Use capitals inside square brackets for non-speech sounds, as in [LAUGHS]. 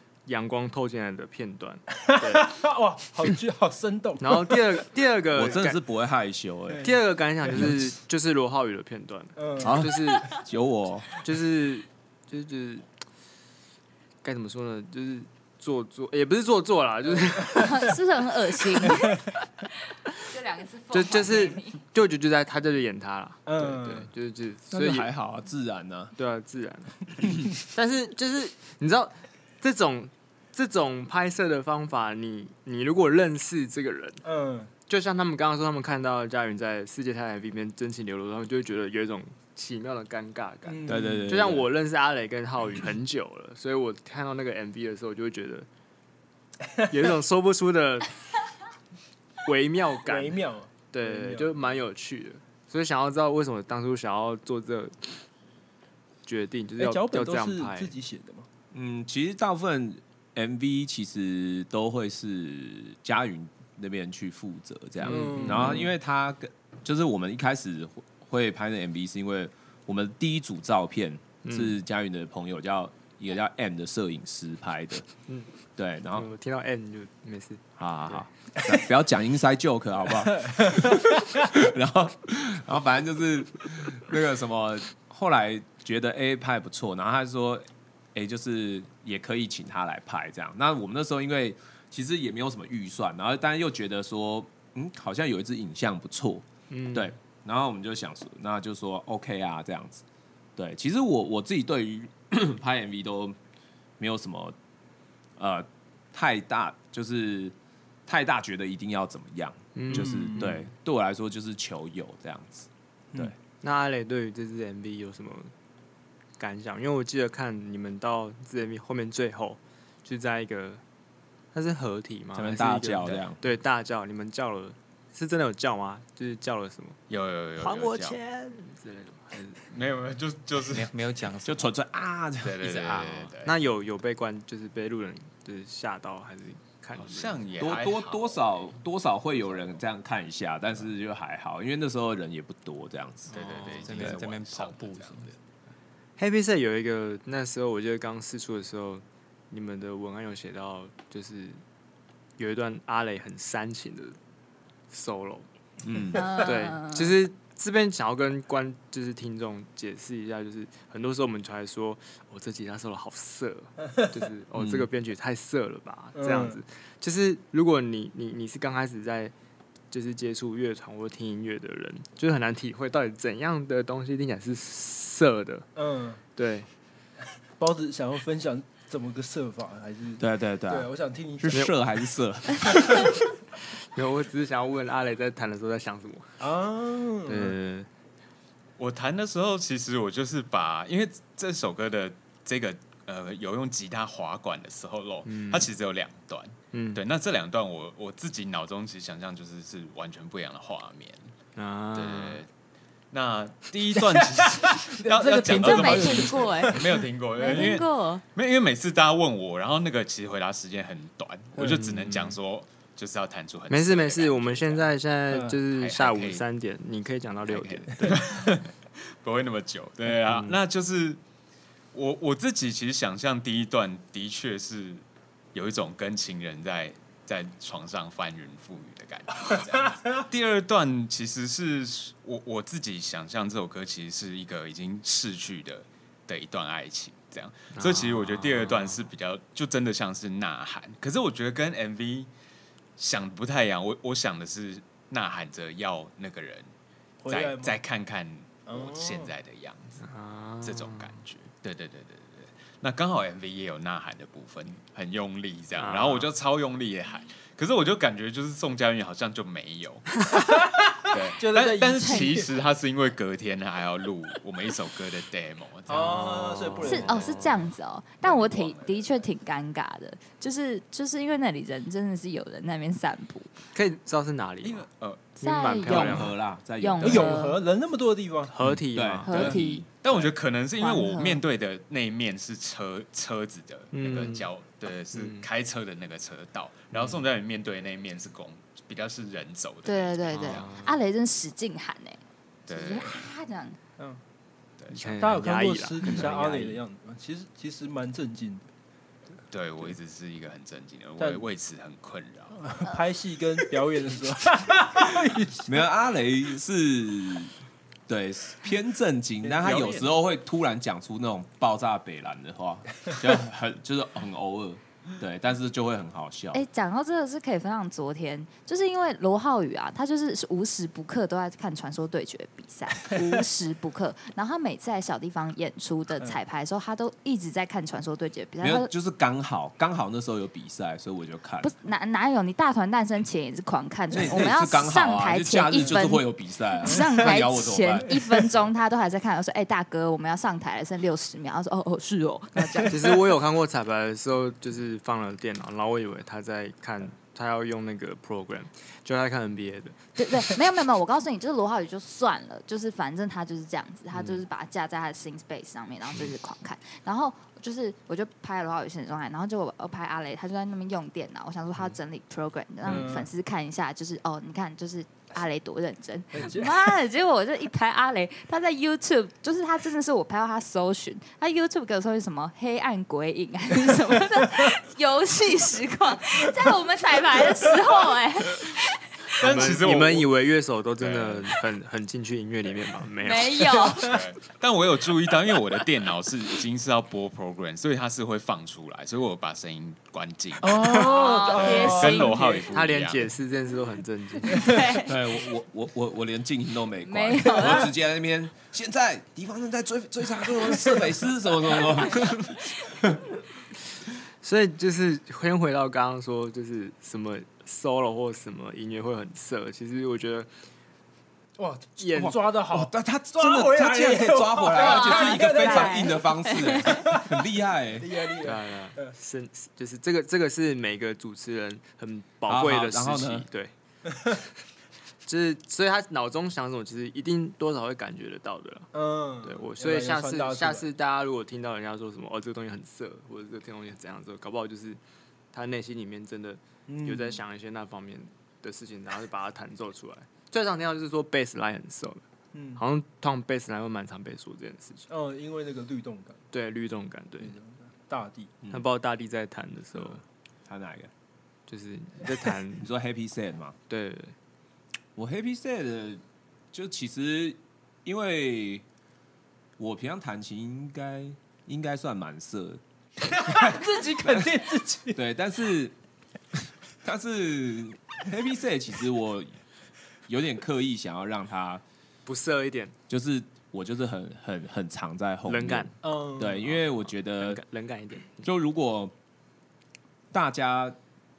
阳光透进来的片 [LAUGHS] 段。哇，好剧好生动。然后第二第二个我感，真的是不会害羞哎、第二个感想就是就是罗浩宇的片段，嗯，啊就是有我就是就是就是该怎么说呢？就是做作也不是做作啦，就是 [LAUGHS] 是不是很恶心？这两个字，就就是舅舅就在他这里演他啦，对嗯对，就是就是所那就以还好啊，自然呢、对啊，自然。 [LAUGHS] 但是就是你知道这种这种拍摄的方法，你你如果认识这个人，嗯，就像他们刚刚说，他们看到佳云在《世界太阳》里面真情流露，他们就会觉得有一种奇妙的尴尬感。嗯对对对，就像我认识阿磊跟浩宇很久了，所以我看到那个 MV 的时候，我就会觉得 [LAUGHS] 有一种说不出的微妙感微。妙。啊微对，妙就蛮有趣的。所以想要知道为什么当初想要做这个决定，就是哎要、脚要本这都样是拍自。己写的吗？嗯，其实大部分 MV 其实都会是佳云那边去负责这样，嗯然后因为他跟就是我们一开始会会拍的 MV 是因为我们第一组照片嗯是佳云的朋友叫一个叫 M 的摄影师拍的，嗯嗯，对，然后嗯我听到 N 就没事。好好好，不要讲 inside joke 好不好？然后，然后反正就是 [LAUGHS] 那个什么，后来觉得 A 拍不错，然后他就说，哎、就是也可以请他来拍这样。那我们那时候因为其实也没有什么预算，然后但又觉得说，嗯，好像有一支影像不错，嗯，对，然后我们就想说，那就说 OK 啊，这样子。对，其实我我自己对于 [COUGHS] 拍 MV 都没有什么呃太大，就是太大觉得一定要怎么样，嗯就是嗯对对我来说就是求有这样子。那阿磊对于这支 MV 有什么感想？因为我记得看你们到这支 MV 后面最后，就在一个它是合体吗？这边还是大一个叫这样对，大叫。你们叫了，是真的有叫吗？就是叫了什么？ [LAUGHS] 有有有有还我这样钱之类的吗？还是没有没有，就 [LAUGHS] 就是没有没有讲什就么，纯粹啊，这样对一对对直对啊，对对，那有有被关，就是被路人就是吓到，还是看你好们像也多还多好嗯多少多少会有人这样看一下，但是就还好，因为那时候人也不多这样子。对对对，已这经边是这边晚上跑步了这样什么的， Happy Set 有一个，那时候我记得刚试出的时候，你们的文案有写到，就是有一段阿磊很煽情的 solo，嗯，对，其实这边想要跟观就是听众解释一下，就是很多时候我们才说，哦，这吉他 solo 好色， [LAUGHS] 就是哦，这个编曲太色了吧，这样嗯子。就是如果你你你是刚开始在就是接触乐团或听音乐的人，就是很难体会到底怎样的东西听起来是色的，嗯，对。包子想要分享怎么个设法，还是对对对啊，对？我想听你是色还是色？没有，我只是想要问阿磊在弹的时候在想什么。啊，嗯，我弹的时候，其实我就是把，因为这首歌的这个呃有用吉他滑管的 solo，、它其实有两段，嗯对，那这两段我我自己脑中其实想象就是是完全不一样的画面，啊，对对对。那第一段其实要这个要讲评到价这这没么听过哎，没有听过，因没为听过，没有因为每次大家问我，然后那个其实回答时间很短，我就只能讲说就是要弹出很没事深没的感事，觉我们现在现在就是下还还可午以三点，你可以讲到六点。对，不会那么久。对啊，那就是我我自己其实想象第一段的确是有一种跟情人在在床上翻云覆雨的感觉。这样子 [LAUGHS] 第二段其实是我我自己想象这首歌其实是一个已经逝去的的一段爱情。这样，所以其实我觉得第二段是比较，就真的像是呐喊。可是我觉得跟 MV 想的不太一样，我我想的是呐喊着要那个人回来再吗再看看我哦现在的样子，啊这种感觉。对对对对对对。那刚好 MV 也有呐喊的部分，很用力这样，啊然后我就超用力的喊，可是我就感觉就是宋佳韵好像就没有，对，就在但但是隐其实他是因为隔天他还要录我们一首歌的 demo，这样哦，所以不能是哦，是这样子哦，但我挺的确挺尴尬的，就是就是因为那里人真的是有人在那边散步，可以知道是哪里因为吗？呃，因为在蛮漂永亮和啦，在永和有和哎永和人那么多的地方，合体嘛，合体，但我觉得可能是因为缓我和面对的那一面是车车子的那个嗯交，对，是嗯开车的那个车道，然后宋佳宇面对的那一面是公，比较是人走的，对对对对哦，啊阿雷真使劲喊哎，对就对是对啊这样，你看大家有哎很嗯压看过抑啦，私可底能下很阿压磊抑的样子吗？其实其实蛮震惊的，对我一直是一个很震惊的，我但也为此很困 [LAUGHS] 扰。拍戏跟表演的时候，没有阿雷是，对偏正经，但他有时候会突然讲出那种爆炸北兰的话，就很就是很偶尔，对，但是就会很好笑。哎，讲到这个是可以分享昨天，就是因为罗浩宇啊，他就是是无时不刻都在看《传说对决》比 [LAUGHS] 赛，无时不刻。然后他每次在小地方演出的彩排的时候，他都一直在看《传说对决》比赛。嗯没他有，说就是刚好刚好那时候有比赛，所以我就看。不是哪哪有你大团诞生前也是狂看，那 [LAUGHS] 我们要那也是刚好上啊，台就假前日一就是分会有比赛 [LAUGHS] 啊，上那台你要我怎么前办？一分钟，他都还在看。我说：“哎、大哥，我们要上台了，剩六十秒。”他说：“哦哦，是哦。然后这样其实我有看过彩排的时候，就是放了电脑，然后我以为他在看，他要用那个 program，就他在看 NBA 的。”对对，没有没有没有，我告诉你，就是罗浩宇就算了，就是反正他就是这样子，他就是把它架在他的 Sing Space 上面，然后就是狂看。然后就是我就拍罗浩宇现实状态，然后就我我拍阿雷，他就在那边用电脑，我想说他要整理 program，让嗯粉丝看一下，就是哦，你看就是阿雷多认 [LAUGHS] 真。结妈的！结果我就一拍阿雷，他在 YouTube，就是他真的是我拍到他搜寻，他 YouTube 给我搜寻什么黑暗鬼影还是什么的 [LAUGHS] 游戏实况，在我们彩排的时候、哎，但你们其实我你们以为乐手都真的很很进去音乐里面吗？没有，没有，对 [LAUGHS] 但我有注意到，因为我的电脑是已经是要播 program，所以它是会放出来，所以我有把声音关静。哦，贴跟心，楼浩也不一样他连解释这件事都很震惊。对，对我我我我我连进行都没关，没有啊我直接在那边。现在敌方正在追追查各种设备师什么什么什 [LAUGHS] 么，所以就是先回到刚刚说，就是什么 solo 或什么音乐会很色。其实我觉得哇，演抓的好哦，，但他真的抓回来他竟然可以抓回来，了而啊且是一个非哇常硬的方式，很厉害欸。厉害厉对害。啊，对啊呃是是就是这个这个是每个主持人很宝贵的时好好然后期呢， [LAUGHS] 对，就是所以他脑中想什么，其实一定多少会感觉得到的啦。嗯，对要我，不所以然下就次穿搭出下来次大家如果听到人家说什么哦这个东西很色，或者这个东西怎样之后，搞不好就是他内心里面真的有嗯嗯在想一些那方面的事情，然后就把它弹奏出来。最常听到就是说 bass line 很瘦，嗯好像通常 bass line 会蛮常被说这件事情。嗯，因为那个律动感，对律动感，对嗯律。动感大地，那包括大地在弹的时候，他哪一个？就是在弹，你说 Happy Sad 吗？对对对我 Happy Sad 就其实因为我平常弹琴应该应该算蛮色的，自己肯定自己。对，但是但是 Happy Sad 其实我有点刻意想要让他，不色一点，就是我就是很很很藏在后面，冷感，嗯，哦对，因为我觉得冷感，冷感一点。就如果大家